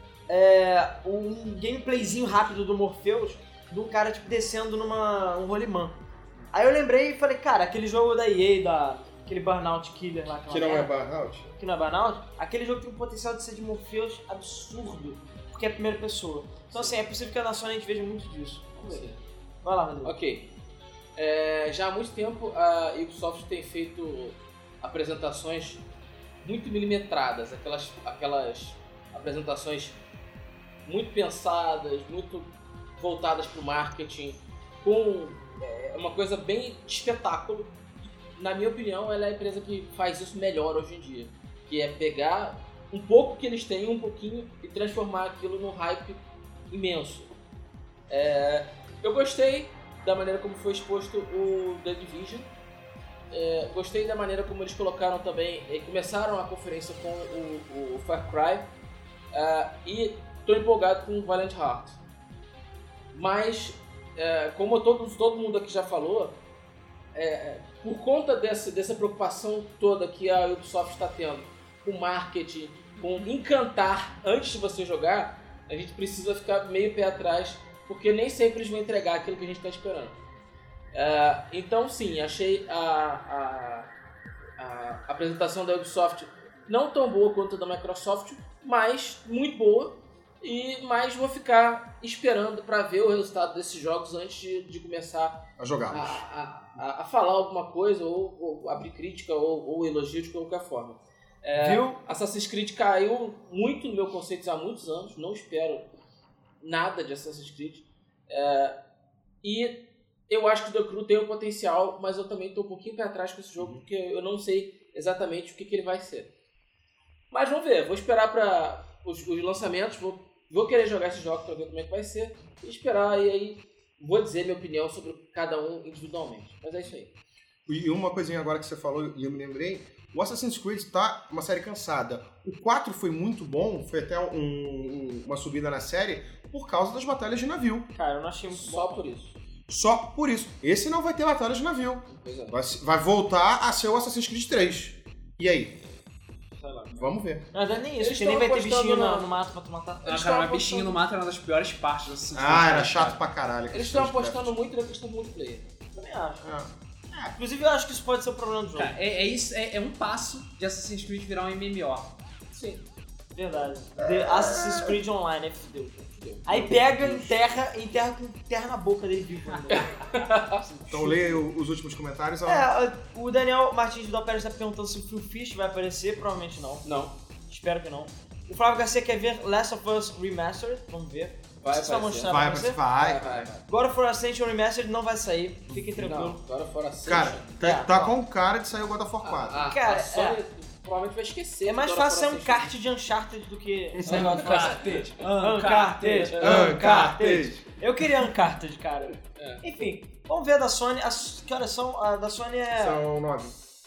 É, um gameplayzinho rápido do Morpheus, de um cara tipo descendo numa um rolimã. Aí eu lembrei e falei, cara, aquele jogo da EA, da, aquele Burnout Killer lá. aquela Que não merda. é Burnout? que não é Burnout, aquele jogo tem um potencial de ser de Morpheus absurdo, porque é a primeira pessoa. Então assim, é possível que na Sony a gente veja muito disso. Vamos ver. Vai lá, Rodrigo. Ok. É, já há muito tempo a Ubisoft tem feito apresentações muito milimetradas, aquelas, aquelas apresentações muito pensadas, muito voltadas para o marketing, com é, uma coisa bem de espetáculo. Na minha opinião, ela é a empresa que faz isso melhor hoje em dia, que é pegar um pouco que eles têm, um pouquinho, e transformar aquilo num hype imenso. É, eu gostei da maneira como foi exposto o The Division. É, gostei da maneira como eles colocaram também, eh, começaram a conferência com o, o Far Cry. Ah, e tô empolgado com o Valiant Heart. Mas, eh, como todo, todo mundo aqui já falou, eh, por conta dessa, dessa preocupação toda que a Ubisoft está tendo com marketing, com encantar antes de você jogar, a gente precisa ficar meio pé atrás porque nem sempre eles vão entregar aquilo que a gente está esperando. Ah, então, sim, achei a, a- a apresentação da Ubisoft não tão boa quanto a da Microsoft, mas muito boa. E mais vou ficar esperando para ver o resultado desses jogos antes de, de começar A a, jogar. a- a- a falar alguma coisa ou, ou abrir crítica ou, ou elogio de qualquer forma. Viu? Assassin's Creed caiu muito no meu conceito há muitos anos, não espero nada de Assassin's Creed. É, e eu acho que o The Crew tem o potencial, mas eu também estou um pouquinho para trás com esse jogo, porque eu não sei exatamente o que, que ele vai ser. Mas vamos ver, vou esperar para os, os lançamentos, vou, vou querer jogar esse jogo para ver como é que vai ser, e esperar e aí vou dizer minha opinião sobre cada um individualmente. Mas é isso aí. E uma coisinha agora que você falou e eu me lembrei, o Assassin's Creed tá uma série cansada. O 4 foi muito bom, foi até um- um- uma subida na série, por causa das batalhas de navio. Cara, eu não achei muito Só bom. por isso. Só por isso. Esse não vai ter batalhas de navio. Pois é. Vai, se- vai voltar a ser o Assassin's Creed 3. E aí? Sei lá. Vamos ver. Na verdade, é nem isso, Eles porque nem estão vai ter apostando bichinho na- no, no mato pra tu matar. Ah, Eles cara, estavam mas bichinho no mato era uma das piores partes do Assassin's Creed, Ah, era cara. chato pra caralho. aquele Eles estão Assassin's Creed. apostando muito na questão do multiplayer. Também acho. Ah, Inclusive, eu acho que isso pode ser o problema do jogo. Cara, é, é isso, é, é um passo de Assassin's Creed virar um MMO. Sim. Verdade. The Assassin's Creed Online, aí fudeu. Fudeu. Aí pega, enterra, enterra com terra na boca dele vivo. né? ainda. Então leia o- os últimos comentários. ó. Então. é, o Daniel Martins do Pérez tá perguntando se o Phil Fish vai aparecer, provavelmente não. Não. Espero que não. O Flávio Garcia quer ver Last of Us Remastered, vamos ver. Vai Vocês estavam aparecer. achando- vai, você? vai, vai. vai, vai. God of War Ascension Remastered não vai sair, fiquem Não, tranquilos. agora fora Ascension. Cara, tá, É, tá ó. Ah, com cara de sair o God of War 4. a, a, Cara, a Sony provavelmente vai esquecer. É mais agora fácil fora ser um Ascension. kart de Uncharted do que Esse um é negócio fácil. Uncharted! Uncharted! Ah, Uncharted! Eu queria um Uncharted, cara. É. Enfim, vamos ver a da Sony. A, Su- que horas são? A da Sony é. São nove.